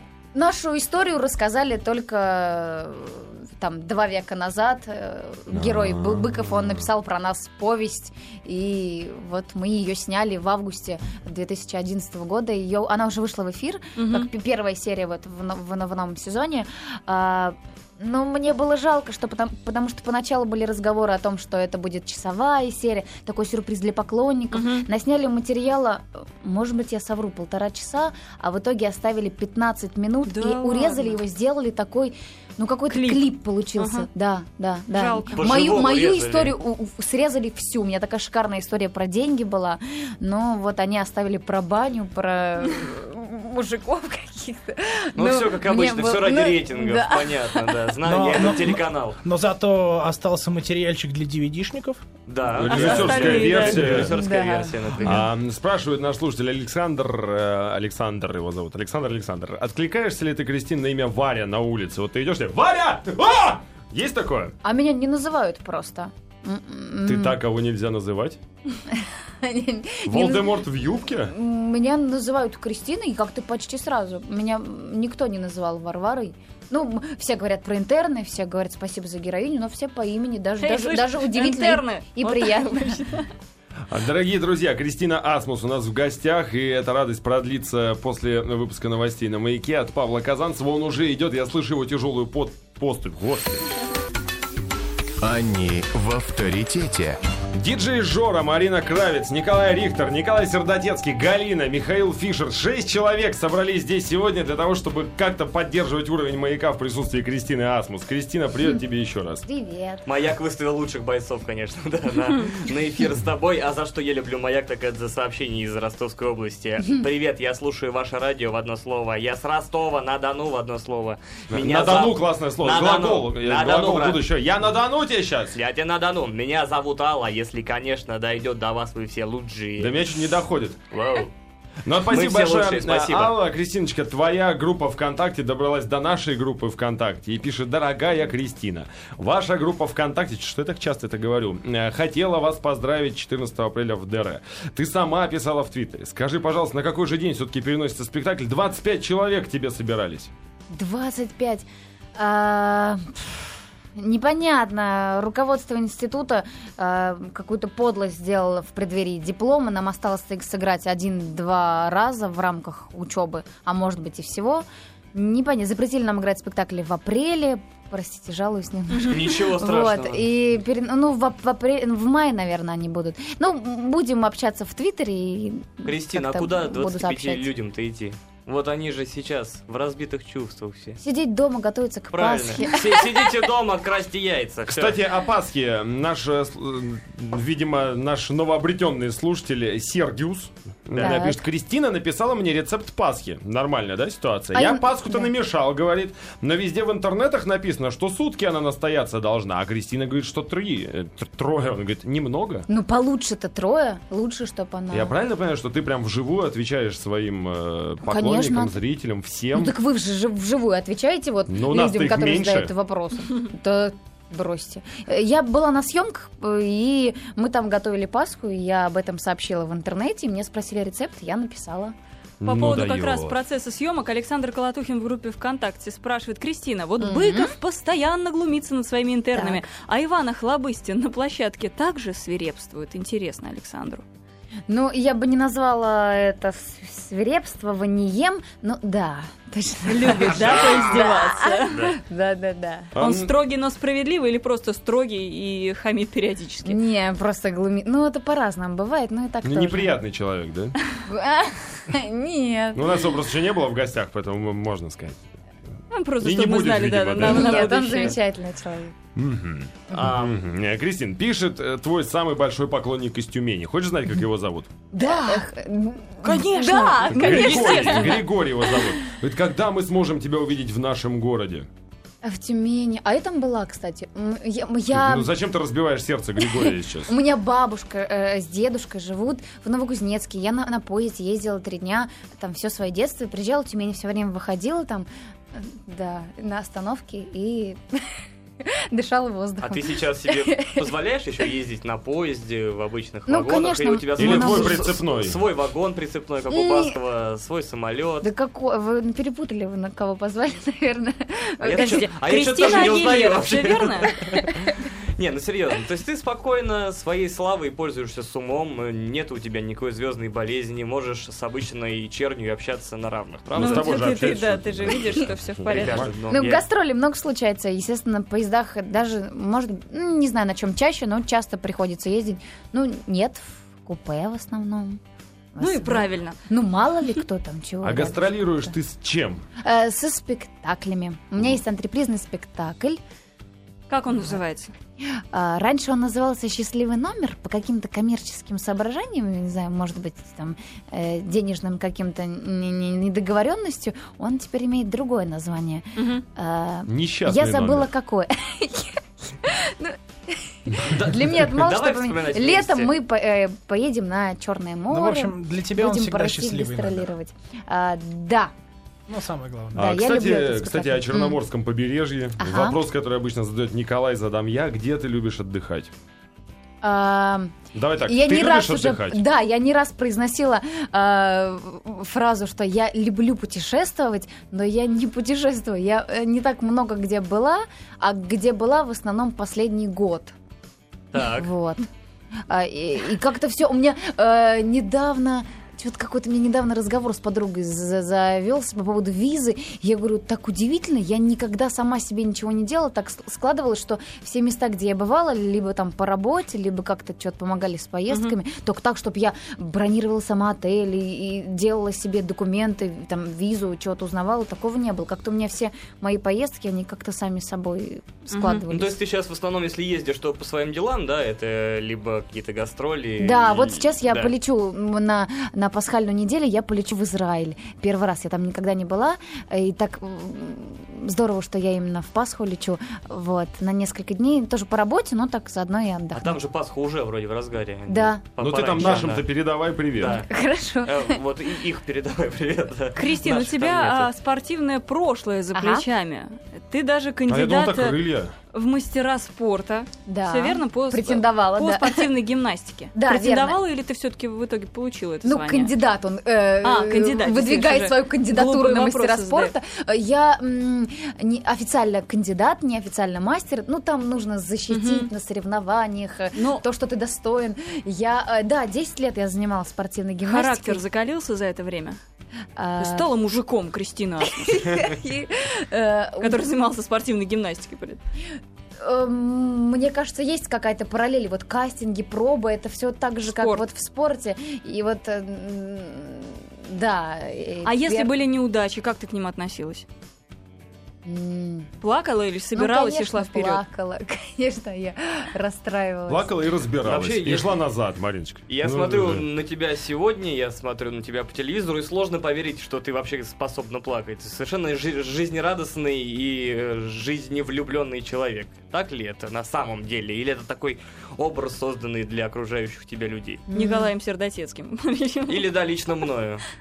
Нашу историю рассказали только э, там два века назад. Э, Герой Бы- Быков, он написал про нас повесть, и вот мы ее сняли в августе 2011 года. Ее, она уже вышла в эфир, Мгм. как п- первая серия вот в, но- в, но- в новом сезоне. А, но мне было жалко, что потом- потому что поначалу были разговоры о том, что это будет часовая серия, такой сюрприз для поклонников. Мгм. Насняли материала, э, может быть, я совру, полтора часа, а в итоге оставили 15 минут Да и урезали ладно? его, сделали такой, ну какой-то Клип. клип, получился. Ага. Да, да, да. Жалко. По-живому Мою, мою резали. историю у- у- срезали всю. У меня такая шикарная история про деньги была, но вот они оставили про баню, про э, мужиков каких чисто. Ну, все как мне обычно, было- все ради ну, рейтингов, да. понятно, да. Знаю Но- я но- этот телеканал. Но зато остался материальчик для DVD-шников. Да. Режиссерская Остальные, версия. Режиссерская Да. версия, например. А, спрашивает наш слушатель Александр, э, Александр его зовут, Александр Александр, откликаешься ли ты, Кристин, на имя Варя на улице? Вот ты идешь, тебе, Варя! А! Есть такое? А меня не называют просто. М-м-м. Ты так, кого нельзя называть? Не- не Волдеморт в юбке? наз- Меня называют Кристиной как-то почти сразу. Меня никто не называл Варварой. Ну, м, все говорят про интерны, все говорят спасибо за героиню, но все по имени даже, Эй, даже, слышь, даже удивительно и- интерны. и Вот приятно. А, Дорогие друзья, Кристина Асмус у нас в гостях, и эта радость продлится после выпуска новостей на маяке от Павла Казанцева. Он уже идет, я слышу его тяжелую под поступь. Господи. Они в авторитете. Диджей Жора, Марина Кравец, Николай Рихтер, Николай Сердотецкий, Галина, Михаил Фишер. Шесть человек собрались здесь сегодня для того, чтобы как-то поддерживать уровень маяка в присутствии Кристины Асмус. Кристина, привет тебе еще раз. Привет. Маяк выставил лучших бойцов, конечно, да, на, на эфир с тобой. А за что я люблю Маяк, так это за сообщение из Ростовской области. Привет, я слушаю ваше радио в одно слово. Я с Ростова, на Дону в одно слово. на зов- Дону классное слово. На глагол. Дону. Я На глагол Дону, брат. буду еще. Я на Дону тебе сейчас. Я тебе на Дону. Меня зовут Алла, если, конечно, дойдет до вас вы все лучшие. До меня чуть не доходит. Вау. Ну, спасибо все большое, лучшие, спасибо. э, Алла. Кристиночка, твоя группа ВКонтакте добралась до нашей группы ВКонтакте и пишет, дорогая Кристина, ваша группа ВКонтакте, что я так часто это говорю, э, хотела вас поздравить 14 апреля в ДР. Ты сама писала в Твиттере. Скажи, пожалуйста, на какой же день все-таки переносится спектакль? 25 человек к тебе собирались. 25. А, пф, Непонятно. Руководство института а, какую-то подлость сделало в преддверии диплома. Нам осталось их сыграть один-два раза в рамках учебы, а может быть и всего. Непонятно. Запретили нам играть спектакли в апреле. Простите, жалуюсь немножко. Ничего страшного. Вот, и пере- ну, в, ап- в апре- в мае, наверное, они будут. Ну, будем общаться в Твиттере и Кристина, а как-то куда буду 25 сообщать. людям-то идти? Вот они же сейчас в разбитых чувствах все. Сидеть дома, готовиться к Правильно. Пасхе. Си- Сидите дома, красьте яйца. Всё. Кстати, о Пасхе. Наш, э, сл- э, видимо, наш новообретенный слушатель Сергиус э, Так. пишет, Кристина написала мне рецепт Пасхи. Нормальная, да, ситуация? А Я им- Пасху-то да. намешал, говорит, но везде в интернетах написано, что сутки она настояться должна, а Кристина говорит, что три, э, тр- трое. Он говорит, немного. Ну, получше-то трое. Лучше, чтобы она... Я правильно понимаю, что ты прям вживую отвечаешь своим э, поклонникам, Ну, конечно. зрителям, всем? Ну, так вы же жи- вживую отвечаете вот Ну, у нас-то людям, их которые меньше. задают вопросы. Да бросьте. Э, Я была на съемках, э, и мы там готовили Пасху, и я об этом сообщила в интернете, и мне спросили рецепт, я написала. По Ну, поводу как даёт. раз процесса съемок Александр Колотухин в группе ВКонтакте спрашивает Кристина, вот Быков постоянно глумится над своими интернами, Так. а Ивана Хлобыстин на площадке также свирепствует. Интересно Александру. Ну, я бы не назвала это с- свирепствованием, но да, точно. Любит, да, поиздеваться? Да-да-да. А, Он м, строгий, но справедливый или просто строгий и хамит периодически? Не, просто глуми. Ну, это по-разному бывает, но и так ну, тоже. неприятный человек, да? Нет. Ну, у нас его просто еще не было в гостях, поэтому мы- можно сказать. Ну, Просто, И не чтобы мы будет, знали, да, видимо, на- да. на Нет, он будущее. замечательный человек. А, Мгм. Э, Кристин, пишет э, твой самый большой поклонник из Тюмени. Хочешь знать, как его зовут? Да, Конечно. ну, Да, Ну, естественно. Григорий, Григорий его зовут. Говорит, когда мы сможем тебя увидеть в нашем городе? В Тюмени. А я там была, кстати. М, Я, м, я- Ну, Ну зачем ты разбиваешь сердце Григория сейчас? у меня бабушка э, с дедушкой живут в Новокузнецке. Я на, на поезде ездила три дня, там все свое детство. Приезжала в Тюмень, все время выходила там, э, да, на остановке и дышала А воздухом. ты сейчас себе позволяешь еще ездить на поезде в обычных Ну, вагонах? конечно. Или у тебя Или свой- твой с- прицепной? с- Свой вагон прицепной, как у И- Баскова, свой самолет. Да какой? Вы ну, перепутали, вы на кого позвали, наверное. А я Подождите, чё- а я чё тоже Кристина не узнаю Агилера, вообще. все верно? Не, ну серьезно, то есть ты спокойно своей славой пользуешься с умом, э, нет у тебя никакой звездной болезни, можешь с обычной чернью общаться на равных, Ну, правда? с тобой ты- же ты- общаешься, ты- Да, ты ты же знаешь. видишь, что все в порядке. Ребята, Ну, я- гастролей много случается, естественно, на поездах даже, может, ну, не знаю, на чем чаще, но часто приходится ездить. Ну, нет, в купе в основном. В Ну и основном. правильно. Ну, мало ли кто там чего. А да. гастролируешь ты с чем? Э, со спектаклями. У меня есть антрепризный спектакль. Как он называется? А, Раньше он назывался «Счастливый номер» по каким-то коммерческим соображениям, я не знаю, может быть, там, э, денежным каким-то не- не- недоговоренностью. Он теперь имеет другое название. Мгм. А, Несчастный Я забыла, номер. какое. Для меня это мало Давай что поменять. вспоминать Летом вместе. мы по- э, поедем на Черное Ну, море. в общем, для тебя он будем по всегда России счастливый. номер. гастролировать. А, да. Ну, самое главное. Да, А, я кстати, люблю этот кстати, спектакль. о Черноморском побережье. Ага. Вопрос, который обычно задает Николай, задам я. Где ты любишь отдыхать? А, Давай так, я ты не любишь раз уже, отдыхать? да, я не раз произносила э, фразу, что я люблю путешествовать, но я не путешествую. Я э, не так много где была, а где была в основном последний год. Так. Вот. А, и, и как-то все. У меня э, недавно. Что-то какой-то мне недавно разговор с подругой за- завелся по поводу визы. Я говорю, так удивительно, я никогда сама себе ничего не делала. Так с- складывалось, что все места, где я бывала, либо там по работе, либо как-то что-то помогали с поездками, только так, чтобы я бронировала сама отель и, и делала себе документы, там визу, что-то узнавала, такого не было. Как-то у меня все мои поездки, они как-то сами собой складывались. Ну, то есть ты сейчас в основном, если ездишь, то по своим делам, да, это либо какие-то гастроли. Да, и- вот сейчас я да. полечу м, на, на пасхальную неделю, я полечу в Израиль. Первый раз я там никогда не была, э, и так м, здорово, что я именно в Пасху лечу, вот, на несколько дней, тоже по работе, но так заодно и А отдохну. ну. там же Пасха уже вроде в разгаре. Да. По- Ну ты там пораньше, нашим-то да. передавай привет. А Да. Хорошо. Э, Вот и- их передавай привет. да. Кристина, у Наших там тебя а, нет. спортивное прошлое за Ага. плечами. Ты даже А я думал, кандидат так э, крылья. в мастера спорта. Да. Все верно? По, Претендовала, по да. спортивной гимнастике. Да, Претендовала или ты все-таки в итоге получила это Ну, звание? кандидат он э, А, э, кандидат, выдвигает уже свою кандидатуру глупые на вопросы мастера спорта. Э, Я м, не, официально кандидат, не официально мастер. Ну, там нужно защитить Мгм. на соревнованиях э, Ну, то, что ты достоин. Я, э, да, 10 лет я занималась спортивной гимнастикой. характер закалился за это время. А, Ты стала мужиком, Кристина, и, э, который занимался спортивной гимнастикой. блин. эм, Мне кажется, есть какая-то параллель. Вот кастинги, пробы, это все так же, как Спорт. вот в спорте. И вот, э, м, да. э, А если теперь- были неудачи, как ты к ним относилась? М. Плакала или Ну, собиралась и конечно, шла вперед? плакала, конечно, я расстраивалась. Плакала и разбиралась. Вообще, и я- шла назад, Мариночка. Я Ну, да. смотрю на тебя сегодня, я смотрю на тебя по телевизору, и сложно поверить, что ты вообще способна плакать. Ты Совершенно жи- жизнерадостный и э, жизневлюбленный человек. Так ли это на самом деле? Или это такой образ, созданный для окружающих тебя людей? М. Николаем Сердотецким. Или да, лично мною.